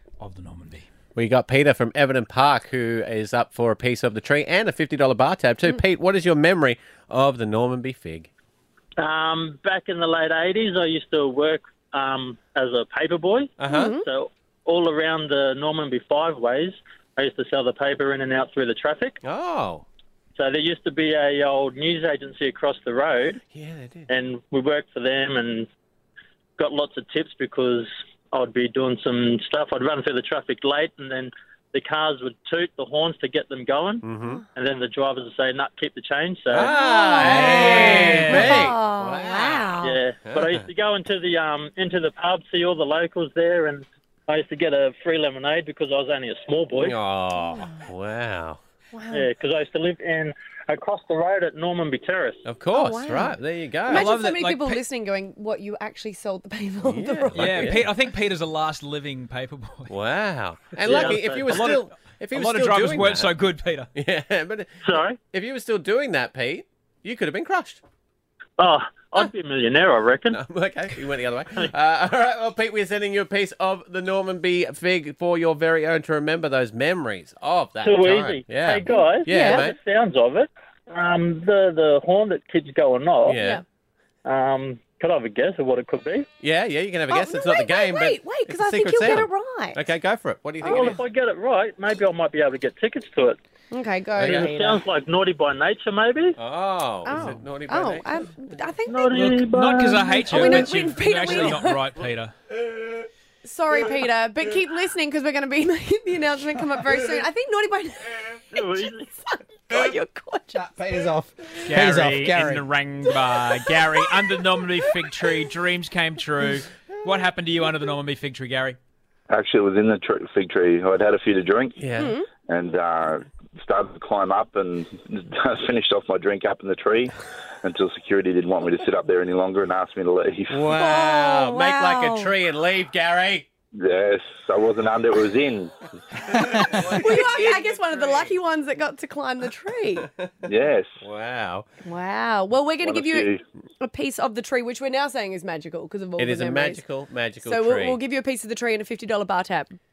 of the Norman B. We got Peter from Everton Park who is up for a piece of the tree and a $50 bar tab too. Pete, what is your memory of the Normanby fig? Um, back in the late eighties, I used to work um, as a paper boy. Uh-huh. Mhm. So all around the Normanby Five Ways, I used to sell the paper in and out through the traffic. Oh. So there used to be a old news agency across the road. Uh, Yeah, they did. and we worked for them and got lots of tips because I'd be doing some stuff. I'd run through the traffic late, and then the cars would toot the horns to get them going, Mhm. and then the drivers would say, "Not keep the change." So Ah. Oh. yeah, but I used to go into the um into the pub, see all the locals there, and I used to get a free lemonade because I was only a small boy. Oh, wow. Yeah, because I used to live in across the road at Normanby Terrace. Of course, wow. right. There you go. Imagine so many people listening going, "What you actually sold the people the wrong Yeah, Yeah. Pete, I think Peter's the last living paperboy. Wow. And Yeah, lucky, if so- you were A lot still. of- if you a were lot of still drivers doing weren't that- so good, Peter. Yeah, but. Sorry? If you were still doing that, Pete, you could have been crushed. Oh, I'd be a millionaire, I reckon. okay, you went the other way. Uh, all right, well, Pete, we're sending you a piece of the Norman B. fig for your very own to remember those memories of that Too time. easy. Yeah. Hey guys, Yeah, mate. the sounds of it. Um, the the horn that keeps going off. Yeah. Um, could I have a guess of what it could be? Yeah, yeah, you can have a Oh, guess. no, it's not wait, the game, wait, wait, but wait, 'cause it's a I think secret you'll get sound. it right. Okay, go for it. What do you think? Well, it is? Oh, if I get it right, maybe I might be able to get tickets to it. Okay, go. Because It sounds like naughty by nature, maybe. Oh, Oh, oh I, I think. Naughty Look, by Not because I hate you, Oh, we know- but you, we- Peter, are actually we- not right, Peter. Sorry, Peter, but keep listening because we're going to be making the announcement come up very soon. I think Naughty by Nature. God, you're gorgeous. Peter's off. Peter's off. Gary, Gary. in the ring bar. Gary under the Normandy fig tree. Dreams came true. What happened to you under the Normandy fig tree, Gary? Actually, within the tr- fig tree, I'd had a few to drink. Yeah. hmm. And uh, started to climb up and finished off my drink up in the tree until security didn't want me to sit up there any longer and asked me to leave. Wow. Make like wow. a tree and leave, Gary. Yes, I wasn't under, it was in. Well, you are, I guess, one of the lucky ones that got to climb the tree. Yes. Wow. Wow. Well, we're going One to of give you a piece of the tree, which we're now saying is magical because of all It the is a memories. magical, magical So tree. we'll, we'll give you a piece of the tree and a fifty dollar bar tab.